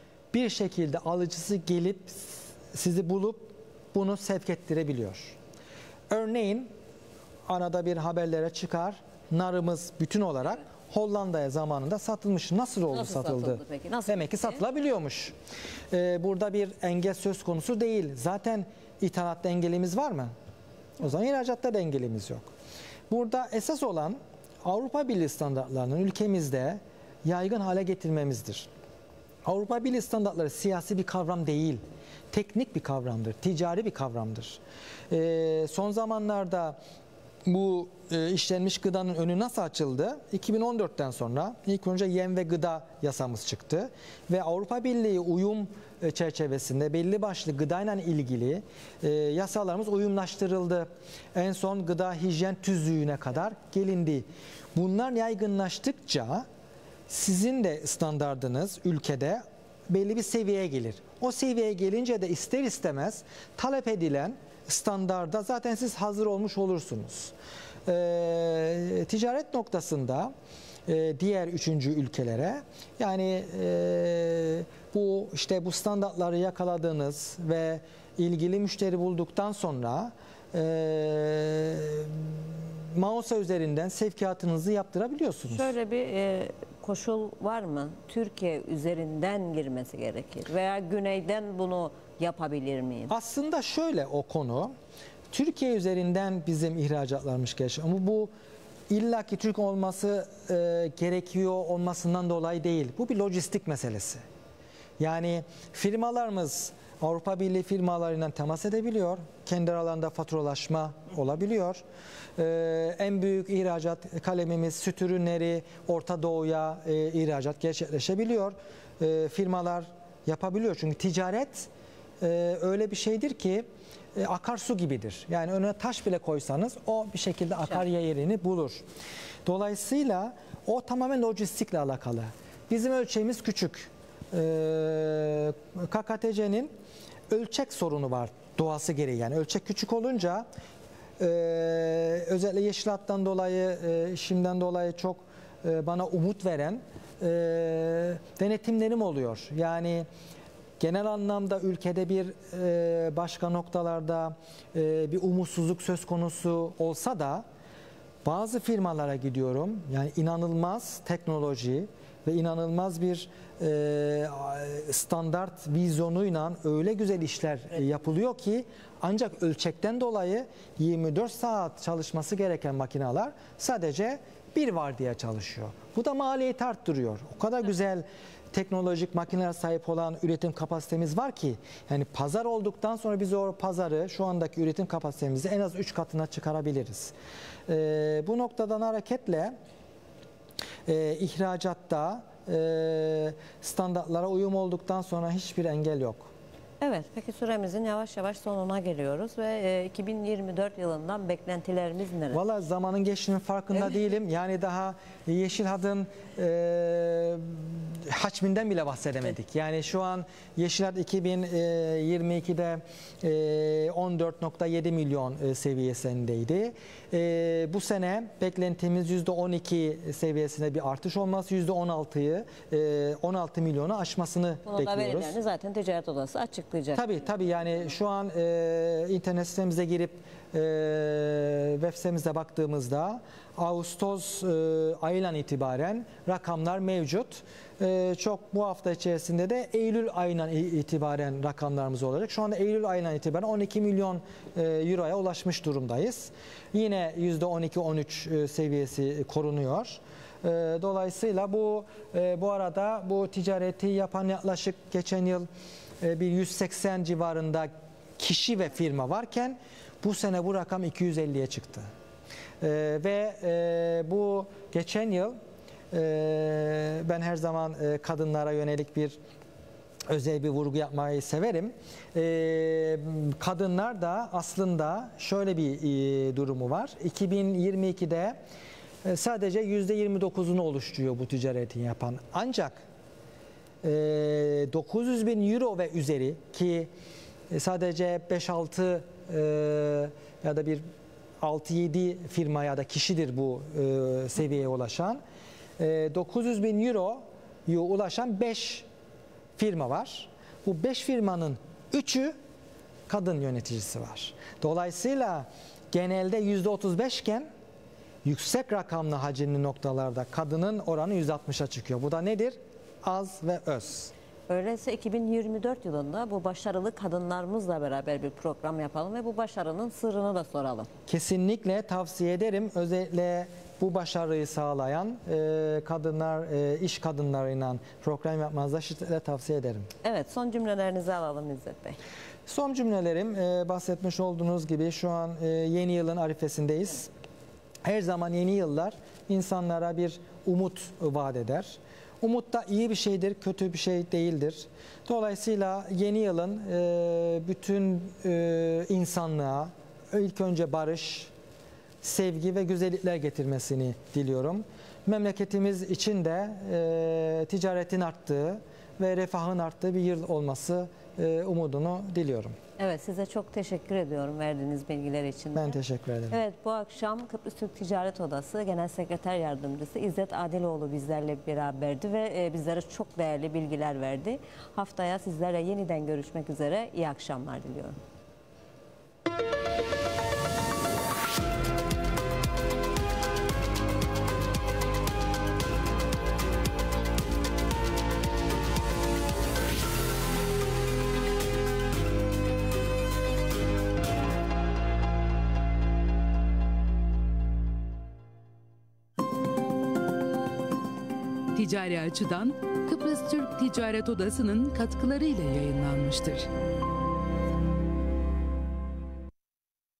bir şekilde alıcısı gelip sizi bulup bunu sevk ettirebiliyor. Örneğin arada bir haberlere çıkar. Narımız bütün olarak Hollanda'ya zamanında satılmış. Nasıl oldu Nasıl satıldı? satıldı peki? Nasıl Demek ki gitti? satılabiliyormuş. Ee, burada bir engel söz konusu değil. Zaten ithalatta engelimiz var mı? O zaman ihracatta da engelimiz yok. Burada esas olan Avrupa Birliği standartlarının ülkemizde yaygın hale getirmemizdir. Avrupa Birliği standartları siyasi bir kavram değil, teknik bir kavramdır, ticari bir kavramdır. Ee, son zamanlarda bu e, işlenmiş gıdanın önü nasıl açıldı? 2014'ten sonra ilk önce yem ve gıda yasamız çıktı ve Avrupa Birliği uyum e, çerçevesinde belli başlı gıdayla ilgili e, yasalarımız uyumlaştırıldı. En son gıda hijyen tüzüğüne kadar gelindi. Bunlar yaygınlaştıkça sizin de standardınız ülkede belli bir seviyeye gelir. O seviyeye gelince de ister istemez talep edilen standarda zaten siz hazır olmuş olursunuz. Ee, ticaret noktasında e, diğer üçüncü ülkelere yani e, bu işte bu standartları yakaladığınız ve ilgili müşteri bulduktan sonra e, Mausa üzerinden sevkiyatınızı yaptırabiliyorsunuz. Şöyle bir e, koşul var mı? Türkiye üzerinden girmesi gerekir veya güneyden bunu yapabilir miyim? Aslında şöyle o konu. Türkiye üzerinden bizim ihracatlarımız geçiyor. Ama bu illaki Türk olması e, gerekiyor olmasından dolayı değil. Bu bir lojistik meselesi. Yani firmalarımız Avrupa Birliği firmalarıyla temas edebiliyor. Kendi aralarında faturalaşma olabiliyor. Ee, en büyük ihracat kalemimiz süt ürünleri Orta Doğu'ya e, ihracat gerçekleşebiliyor. Ee, firmalar yapabiliyor. Çünkü ticaret e, öyle bir şeydir ki e, akarsu gibidir. Yani önüne taş bile koysanız o bir şekilde akar yerini bulur. Dolayısıyla o tamamen lojistikle alakalı. Bizim ölçeğimiz küçük. Ee, KKTC'nin ölçek sorunu var doğası gereği. Yani ölçek küçük olunca e, özellikle yeşil hattan dolayı, e, işimden dolayı çok e, bana umut veren e, denetimlerim oluyor. Yani genel anlamda ülkede bir e, başka noktalarda e, bir umutsuzluk söz konusu olsa da bazı firmalara gidiyorum. Yani inanılmaz teknoloji ve inanılmaz bir e, standart vizyonuyla öyle güzel işler e, yapılıyor ki ancak ölçekten dolayı 24 saat çalışması gereken makineler sadece bir var diye çalışıyor. Bu da maliyeti arttırıyor. O kadar güzel teknolojik makineler sahip olan üretim kapasitemiz var ki yani pazar olduktan sonra biz o pazarı şu andaki üretim kapasitemizi en az 3 katına çıkarabiliriz. Ee, bu noktadan hareketle e, ihracatta e, standartlara uyum olduktan sonra hiçbir engel yok. Evet, peki süremizin yavaş yavaş sonuna geliyoruz ve e, 2024 yılından beklentilerimiz neler? Valla zamanın geçtiğinin farkında değilim. Yani daha Yeşil Had'ın e, hacminden bile bahsedemedik. Yani şu an Yeşil Had 2022'de e, 14.7 milyon e, seviyesindeydi. E, bu sene beklentimiz %12 seviyesinde bir artış olması, %16'yı e, 16 milyonu aşmasını Bunu da bekliyoruz. verilerini zaten ticaret odası açıklayacak. Tabii tabii yani şu an e, internet sitemize girip e, web sitemize baktığımızda Ağustos e, ayından itibaren rakamlar mevcut. E, çok bu hafta içerisinde de Eylül ayından itibaren rakamlarımız olacak. Şu anda Eylül ayından itibaren 12 milyon e, euroya ulaşmış durumdayız. Yine %12-13 e, seviyesi korunuyor. E, Dolayısıyla bu e, bu arada bu ticareti yapan yaklaşık geçen yıl e, bir 180 civarında kişi ve firma varken bu sene bu rakam 250'ye çıktı. E, ve e, bu geçen yıl e, ben her zaman e, kadınlara yönelik bir özel bir vurgu yapmayı severim. E, kadınlar da aslında şöyle bir e, durumu var. 2022'de e, sadece %29'unu oluşturuyor bu ticaretin yapan. Ancak e, 900 bin euro ve üzeri ki e, sadece 5-6 e, ya da bir 6-7 firma ya da kişidir bu e, seviyeye ulaşan. E, 900 bin euroya ulaşan 5 firma var. Bu 5 firmanın 3'ü kadın yöneticisi var. Dolayısıyla genelde %35 iken yüksek rakamlı hacimli noktalarda kadının oranı %60'a çıkıyor. Bu da nedir? Az ve öz. Öyleyse 2024 yılında bu başarılı kadınlarımızla beraber bir program yapalım ve bu başarının sırrını da soralım. Kesinlikle tavsiye ederim. Özellikle bu başarıyı sağlayan e, kadınlar, e, iş kadınlarıyla program yapmanızı şiddetle tavsiye ederim. Evet, son cümlelerinizi alalım İzzet Bey. Son cümlelerim e, bahsetmiş olduğunuz gibi şu an e, yeni yılın arifesindeyiz. her zaman yeni yıllar insanlara bir umut vaat eder. Umut da iyi bir şeydir, kötü bir şey değildir. Dolayısıyla yeni yılın e, bütün e, insanlığa ilk önce barış, sevgi ve güzellikler getirmesini diliyorum. Memleketimiz için de e, ticaretin arttığı ve refahın arttığı bir yıl olması umudunu diliyorum. Evet size çok teşekkür ediyorum verdiğiniz bilgiler için. de. Ben teşekkür ederim. Evet bu akşam Kıbrıs Türk Ticaret Odası Genel Sekreter Yardımcısı İzzet Adiloğlu bizlerle beraberdi ve e, bizlere çok değerli bilgiler verdi. Haftaya sizlerle yeniden görüşmek üzere. İyi akşamlar diliyorum. Ticari açıdan Kıbrıs Türk Ticaret Odası'nın katkılarıyla yayınlanmıştır.